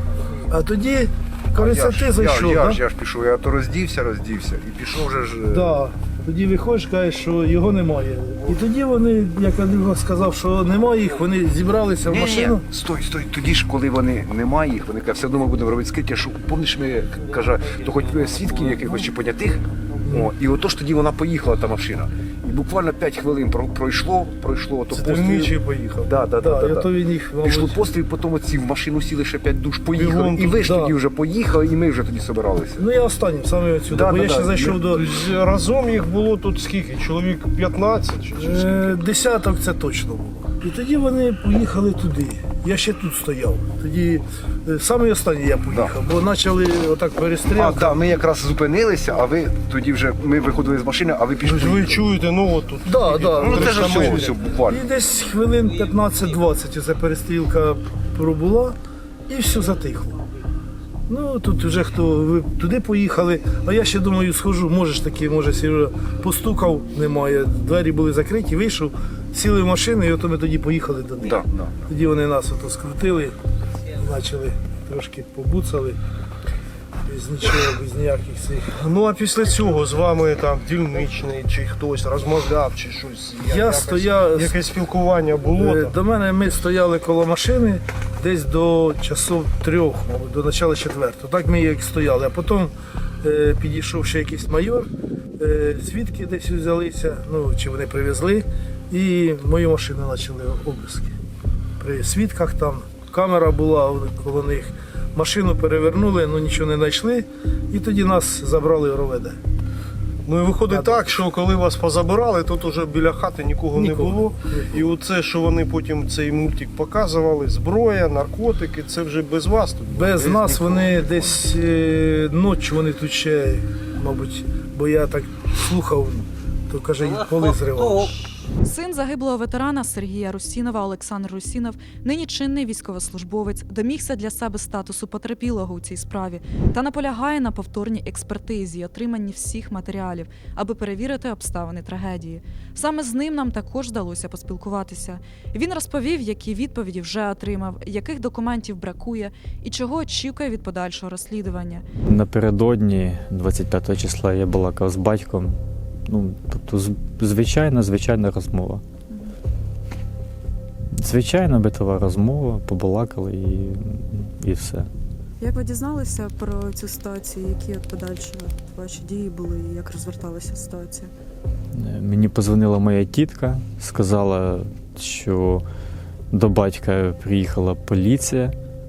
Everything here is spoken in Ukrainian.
А тоді, я ти зайшов, я, да? я, ж, я ж пішов, я то роздівся, роздівся і пішов вже ж. е, Да. Тоді виходиш, кажеш, що його немає. І тоді вони, як Андрюха сказав, що немає їх, вони зібралися в Ні, ні, машину. стой, стой. Тоді ж, коли вони немає їх, вони кажуть, все одно ми будемо робити скриття, що помниш, ми каже, то хоч свідків якихось чи понятих. О, і отож тоді вона поїхала, та машина. І буквально 5 хвилин пройшло, пройшло, то Це дільничий поїхав. Да, да, да, да, я да. то він їх, мабуть, Пішло постріл, потім оці в машину сіли ще 5 душ, поїхали. Бігом і ви ж тут, тоді да. вже поїхали, і ми вже тоді собиралися. Ну я останнім саме отсюди, Да, бо да, я ще да. зайшов до. Разом їх було тут скільки? Чоловік 15 чи чи скільки? Е, Десяток це точно було. І тоді вони поїхали туди. Я ще тут стояв. Тоді е, саме останній я поїхав, бо почали отак А, перестрілки. так, ми якраз зупинилися, а ви тоді вже ми виходили з машини, а ви пішли. Ви чуєте, ну от тут. Да, да, Ну, це ж все, все, буквально. І десь хвилин 15-20 ця перестрілка пробула і все затихло. Ну тут вже хто ви туди поїхали, а я ще думаю, схожу, можеш таки, може, Сережа постукав, немає. Двері були закриті, вийшов, сіли в машину, і ото ми тоді поїхали до них. Да, да. Тоді вони нас ото скрутили, почали трошки побуцали, без нічого, без ніяких цих. Ну а після цього з вами там дільничний чи хтось розмовляв, чи щось. Я якось- стояв- Якесь спілкування було Е, там? До мене ми стояли коло машини десь до часов трьох, до начала четвертого. Так ми як стояли. А потім е, підійшов ще якийсь майор, е, свідки десь взялися, ну чи вони привезли, і мою машину почали обиски. При свідках там камера була коло них. Машину перевернули, ну нічого не знайшли, і тоді нас забрали в РОВД. Ну і виходить так, що коли вас позабирали, тут уже біля хати нікого, Нікого. не було. І оце, що вони потім цей мультик показували, зброя, наркотики, це вже без вас тут. Без Без нас нікого. вони десь е, ночі вони тут ще, мабуть, бо я так слухав, то каже, коли поли зривав. Син загиблого ветерана Сергія Русінова Олександр Русінов, нині чинний військовослужбовець, домігся для себе статусу потерпілого у цій справі та наполягає на повторній експертизі отриманні всіх матеріалів, аби перевірити обставини трагедії. Саме з ним нам також вдалося поспілкуватися. Він розповів, які відповіді вже отримав, яких документів бракує і чого очікує від подальшого розслідування. Напередодні, 25 числа, я балакав з батьком. Ну, тобто, звичайна, звичайна розмова. Звичайна битова розмова, побалакали і, і все. Як ви дізналися про цю ситуацію? Які подальші ваші дії були і як розверталася ситуація? Мені позвонила моя тітка, сказала, що До батька приїхала поліція,